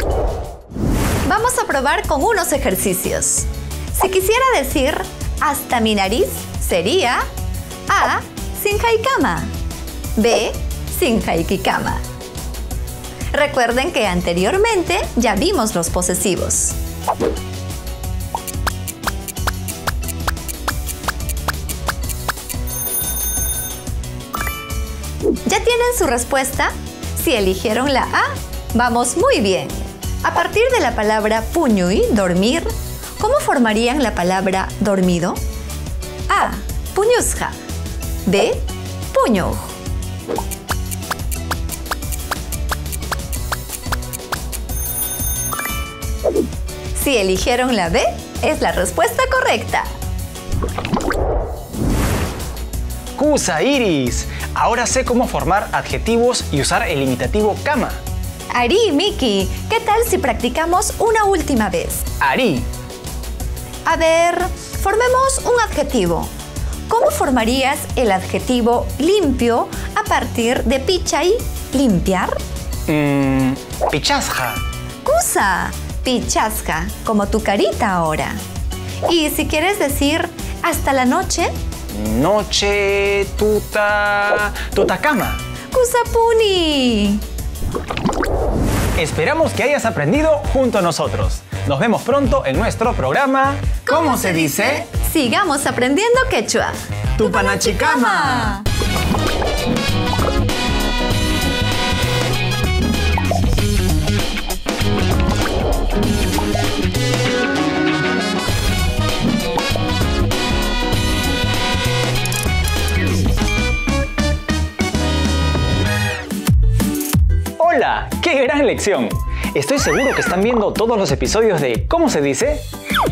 Vamos a probar con unos ejercicios. Si quisiera decir hasta mi nariz, sería A. Sin jaicama. B. Sin jaikikama. Recuerden que anteriormente ya vimos los posesivos. ¿Ya tienen su respuesta? Si eligieron la A, vamos muy bien. A partir de la palabra puñui, dormir, ¿cómo formarían la palabra dormido? A. Puñusja. B. Puño. Si eligieron la B, es la respuesta correcta. Cusa Iris. Ahora sé cómo formar adjetivos y usar el imitativo kama. Ari, Miki, ¿qué tal si practicamos una última vez? Ari. A ver, formemos un adjetivo. ¿Cómo formarías el adjetivo limpio a partir de pichai, limpiar? Mmm. Pichazja. Cusa, pichazja, como tu carita ahora. Y si quieres decir hasta la noche, Noche tuta. tutacama. kusapuni. Esperamos que hayas aprendido junto a nosotros. Nos vemos pronto en nuestro programa ¿Cómo se dice? Sigamos aprendiendo quechua. Tupanachicama. ¡Qué gran lección! Estoy seguro que están viendo todos los episodios de ¿Cómo se dice?